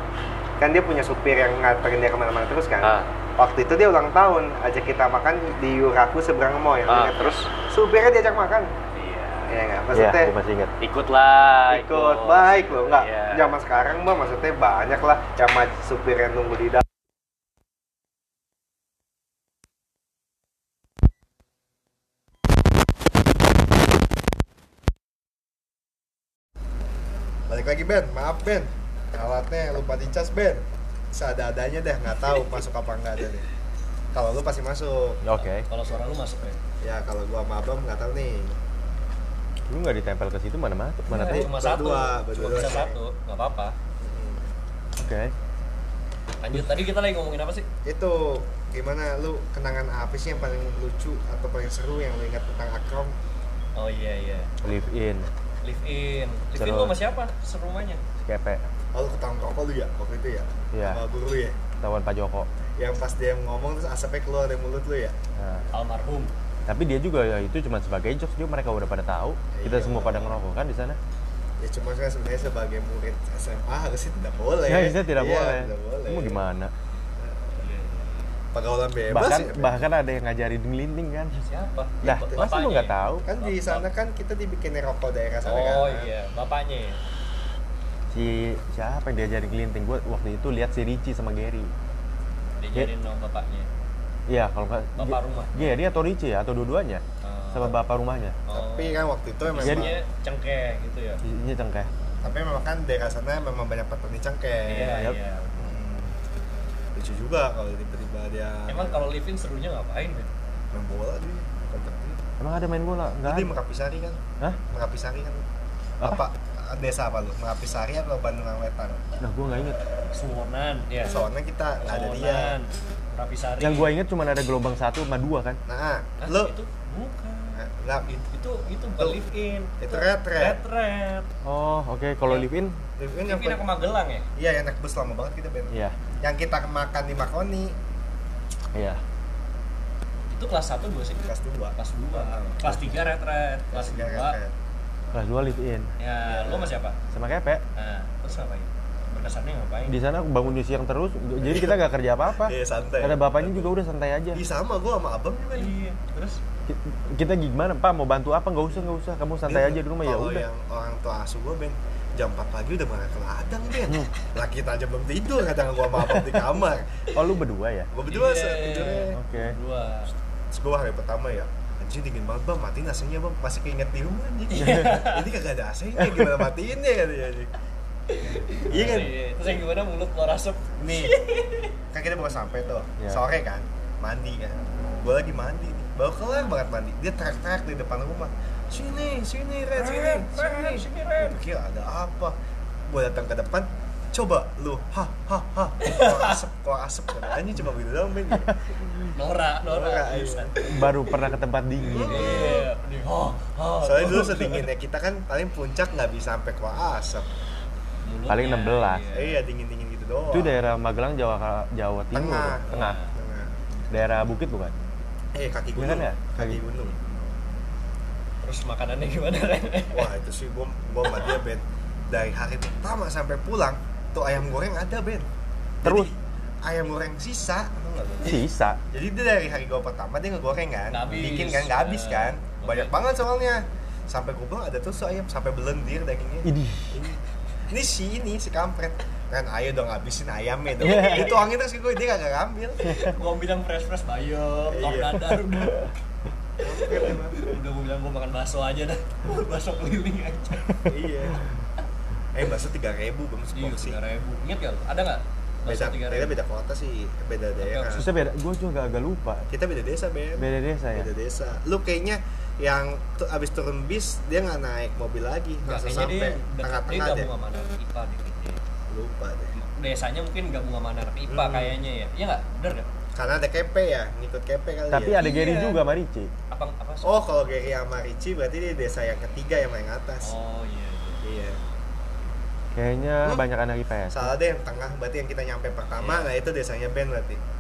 Kan dia punya supir yang nganterin dia ke mana-mana terus kan. Ah. Waktu itu dia ulang tahun, ajak kita makan di Yuraku seberang mall ya. Ah, terus supirnya diajak makan. iya. Iya nggak? Iya, Maksudnya gue masih ingat. Ikutlah, ikut baik loh nggak Iya. zaman sekarang mah maksudnya banyak lah sama supir yang nunggu di dalam balik lagi Ben maaf Ben alatnya lupa dicas Ben seadanya deh nggak tahu masuk apa enggak ada deh kalau lu pasti masuk Oke. Kalau suara lu masuk ya? ya kalau gua sama Abang nggak tahu nih Lu nggak ditempel ke situ mana masuk? Mana Iya, tahu? cuma satu. berdua Cuma bisa satu, nggak apa-apa. Oke. Lanjut, tadi kita lagi ngomongin apa sih? itu gimana lu kenangan apa sih yang paling lucu atau paling seru yang lu ingat tentang Akrom Oh iya iya. Live in. Live in. Live in lu sama siapa? Serumahnya? Skepe. oh lu ketahuan rokok lu ya waktu itu ya Iya. sama guru ya Tawan Pak Joko. yang pas dia ngomong terus asapnya keluar dari mulut lu ya Nah, Almarhum. tapi dia juga ya itu cuma sebagai jokes juga mereka udah pada tahu. Kita Iya. semua pada ngerokok kan di sana. ya cuma kan sebenarnya sebagai murid SMA harusnya tidak boleh Ya, bisa tidak Iya, boleh. tidak boleh Kamu gimana? pergaulan bebas bahkan ya, bahkan ada yang ngajarin gelinting kan. Siapa? Lah, Bap- masa lu nggak tahu? kan di sana kan kita dibikin rokok daerah sana kan Oh iya, bapaknya ya. Si siapa yang diajarin gelinting? Gua waktu itu lihat si Ricci sama Gary. Diajarin sama bapaknya. Iya, kalau nggak Bapak rumah. Gary atau Ricci ya, atau dua-duanya Oh. sama bapak rumahnya. Oh. tapi kan waktu itu memang Isinya cengkeh gitu ya. Ini cengkeh. tapi memang kan daerah sana memang banyak petani cengkeh Iya, yap. iya. Hmm. lucu juga kalau tiba-tiba dia Emang kalau live in serunya ngapain, Ben? main bola dia Emang ada main bola? Enggak. Jadi ada. Merapi Sari kan Hah? Merapi Sari kan Apa? apa desa apa lu Merapi Sari atau Bandung Wetan Nah, gua nggak inget. Suwonan, ya. soalnya kita nggak ada dia Suwonan, Rapisari. Yang gua inget cuma ada gelombang satu sama dua kan. nah Hah, lu itu bukan. nggak Itu itu, itu bukan Itu- live in. itu retret. Retret. Oh, oke. Kalau live in? Live in Live yang in ke Magelang ya? iya yang naik bus lama banget kita Ben Iya. yang kita makan di Makoni Iya. Itu kelas 1 2 sih. kelas 2 Kelas 2. Kelas 3 retret. Kelas 2. Kelas dua live in. Ya, lu sama siapa? Sama Kepe. Nah, terus ngapain? Berkesannya ngapain? Di sana bangun di siang terus. Jadi kita nggak kerja apa-apa. iya santai Ada bapaknya juga udah santai aja. Ih, sama gua sama abang juga Iya, terus Ki- Kita gimana, Pak? Mau bantu apa? Nggak usah, nggak usah. Kamu santai aja di rumah ya Kalau udah. yang orang tua asuh gua Ben jam 4 pagi udah berangkat ke ladang Ben Hmm. lah kita aja belum tidur kadang gua sama abang di kamar Oh, lu berdua ya? gua berdua Iya. yeah. tidurnya Oke. dua. Terus gua hari pertama ya anjing dingin banget bang. Matiin AC-nya bang. Masih keinget di rumah anjing. Ini kagak ada AC-nya gimana matiinnya katanya anjing. Iya kan? Terus yang gimana? Mulut keluar asap? nih. Kan kita baru sampai tuh Iya. sore kan? Mandi kan? Gua lagi mandi nih. Baru kelar banget mandi. Dia teriak-teriak di depan rumah. Sini sini Red sini Red, sini. Red, sini, Red. Gua pikir ada apa? Gue datang ke depan coba lu ha ha ha. Keluar asap keluar asap anjing cuma begitu doang men Nora, Nora. Nora, bisa. baru pernah ke tempat dingin Iya, di oh, oh. soalnya dulu sedinginnya kita kan paling puncak nggak bisa sampai keluar asap Mulutnya, Paling 16. iya. iya dingin dingin gitu doang itu daerah Magelang Jawa Jawa Timur Tengah. tengah Tengah. daerah bukit bukan eh kaki Iya gunung kan ya? kaki gunung Terus makanannya gimana, Ren? Wah itu sih gua gua sama dia Ben dari hari pertama sampai pulang tuh ayam goreng ada Ben. Terus? Jadi, ayam goreng sisa, nggak, sisa Jadi dia dari hari gua pertama dia ngegoreng kan, Nggak habis. bikin kan nggak habis kan, Eh, banyak banget soalnya. Sampai gua bilang ada tuh ayam sampai belendir dagingnya. Ini, ini si ini si kampret kan ayo dong habisin ayamnya dong. Iya. Dituangin terus ke gue dia kagak ngambil. Gua bilang fresh-fresh bayam, telur Iya. dadar udah. Udah gua bilang gua makan bakso aja dah. bakso keliling aja. iya. Eh bakso tiga ribu bang Iya, seporsi. tiga ribu. Ingat gak? Ada nggak? Beda, tiga beda kota sih, beda daerah. susah beda gue juga agak lupa Kita beda desa Ben. beda desa ya beda desa lu kayaknya yang tuh abis turun bis dia nggak naik mobil lagi Nggak, langsung sampai tengah-tengah deh gabung sama anak IPA deh. lupa deh Desanya mungkin gabung sama anak IPA Hmm. kayaknya ya. Iya nggak? Bener nggak? karena ada KP ya ngikut KP kali tapi ya ada Gary Iya. juga Marici Apa apa oh kalau Gary sama Ricci berarti dia desa yang ketiga yang paling atas Oh iya. iya. iya kayaknya Hmm? banyak anak IPS salah deh yang tengah berarti yang kita nyampe pertama Iya. nah itu desanya Ben berarti